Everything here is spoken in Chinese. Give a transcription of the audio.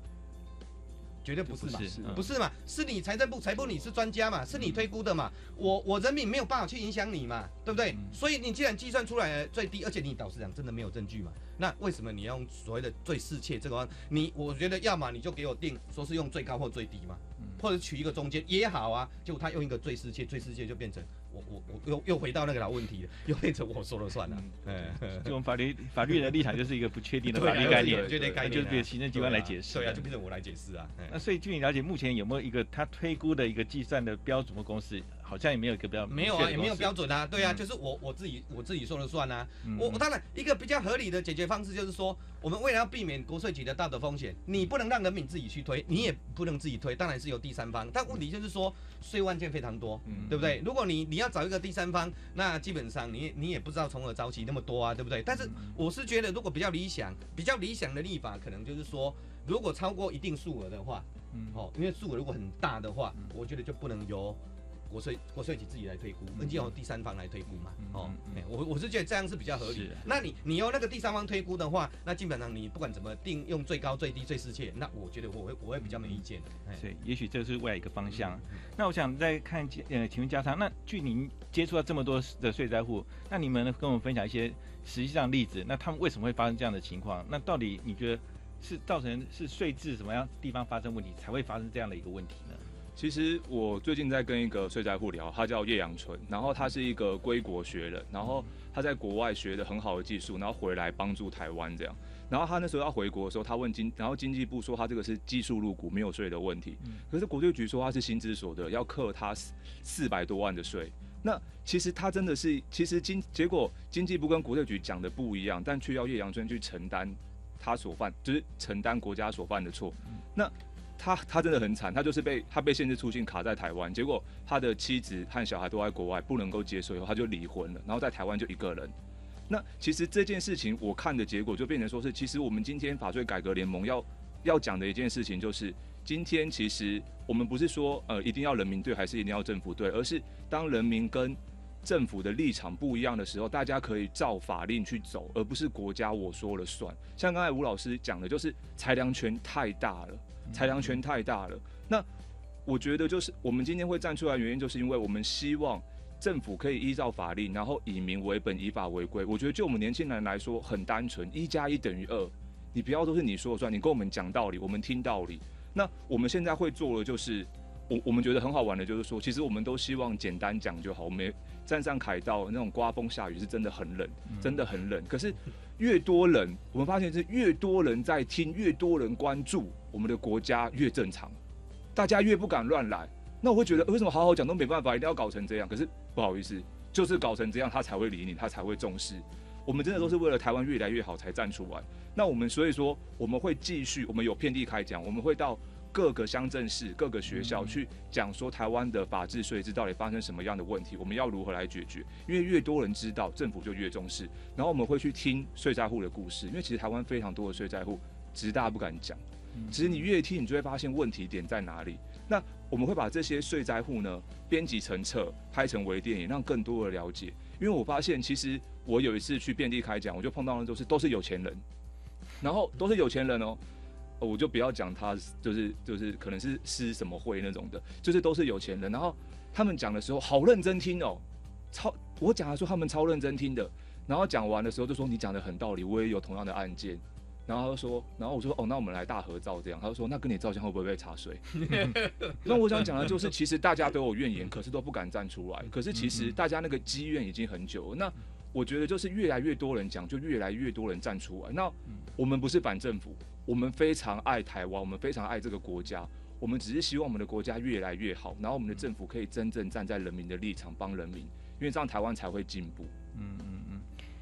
绝对不是嘛，不是嘛？是你财政部财部你是专家嘛，是你推估的嘛？我我人民没有办法去影响你嘛，对不对？所以你既然计算出来最低，而且你导师讲真的没有证据嘛，那为什么你要用所谓的最适切这个？你我觉得要么你就给我定说是用最高或最低嘛，或者取一个中间也好啊，就他用一个最适切，最适切就变成。我我我又又回到那个老问题了，又变成我说了算了。嗯，这种法律法律的立场就是一个不确定的法律概念，就概念，就是行政机关来解释。对啊，就变成我来解释啊。那所以据你了解，目前有没有一个他推估的一个计算的标准公式？好像也没有一个标没有啊，也没有标准啊。对啊，就是我我自己我自己说了算啊。我我当然一个比较合理的解决方式就是说，我们为了要避免国税局的道德风险，你不能让人民自己去推，你也不能自己推，当然是由第三方。但问题就是说，税务案件非常多，对不对？如果你你要找一个第三方，那基本上你你也不知道从何找起那么多啊，对不对？但是我是觉得，如果比较理想，比较理想的立法，可能就是说，如果超过一定数额的话，嗯，哦，因为数额如果很大的话，我觉得就不能由。国税国税局自己来推估那就由第三方来推估嘛？哦，我我是觉得这样是比较合理。那你你由那个第三方推估的话，那基本上你不管怎么定，用最高最低最适切，那我觉得我会我会比较没意见。对，也许这是未来一个方向。那我想再看呃，请问加仓，那据您接触到这么多的税灾户，那你们跟我们分享一些实际上例子，那他们为什么会发生这样的情况？那到底你觉得是造成是税制什么样地方发生问题，才会发生这样的一个问题呢？其实我最近在跟一个税宅户聊，他叫叶阳春，然后他是一个归国学人，然后他在国外学的很好的技术，然后回来帮助台湾这样。然后他那时候要回国的时候，他问经，然后经济部说他这个是技术入股没有税的问题，可是国税局说他是薪资所得，要扣他四四百多万的税。那其实他真的是，其实经结果经济部跟国税局讲的不一样，但却要叶阳春去承担他所犯，就是承担国家所犯的错。那他他真的很惨，他就是被他被限制出境卡在台湾，结果他的妻子和小孩都在国外，不能够接受，以后他就离婚了，然后在台湾就一个人。那其实这件事情我看的结果就变成说是，其实我们今天法税改革联盟要要讲的一件事情就是，今天其实我们不是说呃一定要人民对还是一定要政府对，而是当人民跟政府的立场不一样的时候，大家可以照法令去走，而不是国家我说了算。像刚才吴老师讲的，就是裁量权太大了。裁量权太大了，那我觉得就是我们今天会站出来，原因就是因为我们希望政府可以依照法令，然后以民为本，以法为规。我觉得就我们年轻人来说，很单纯，一加一等于二，你不要都是你说了算，你跟我们讲道理，我们听道理。那我们现在会做的就是，我我们觉得很好玩的，就是说，其实我们都希望简单讲就好。我们站上凯道，那种刮风下雨是真的很冷，真的很冷。可是。越多人，我们发现是越多人在听，越多人关注，我们的国家越正常，大家越不敢乱来。那我会觉得，为什么好好讲都没办法，一定要搞成这样？可是不好意思，就是搞成这样，他才会理你，他才会重视。我们真的都是为了台湾越来越好才站出来。那我们所以说，我们会继续，我们有遍地开讲，我们会到。各个乡镇市、各个学校去讲说台湾的法治税制到底发生什么样的问题，我们要如何来解决？因为越多人知道，政府就越重视。然后我们会去听税债户的故事，因为其实台湾非常多的税债户，只是大家不敢讲。其实你越听，你就会发现问题点在哪里。那我们会把这些税灾户呢编辑成册，拍成微电影，让更多的了解。因为我发现，其实我有一次去遍地开讲，我就碰到的都是都是有钱人，然后都是有钱人哦。我就不要讲他，就是就是可能是施什么会那种的，就是都是有钱人。然后他们讲的时候好认真听哦，超我讲的时候他们超认真听的。然后讲完的时候就说你讲的很道理，我也有同样的案件。然后他就说，然后我说哦，那我们来大合照这样。他就说那跟你照相会不会被查税？那我想讲的就是，其实大家都有怨言，可是都不敢站出来。可是其实大家那个积怨已经很久。了。那我觉得就是越来越多人讲，就越来越多人站出来。那我们不是反政府。我们非常爱台湾，我们非常爱这个国家，我们只是希望我们的国家越来越好，然后我们的政府可以真正站在人民的立场帮人民，因为这样台湾才会进步。嗯嗯嗯。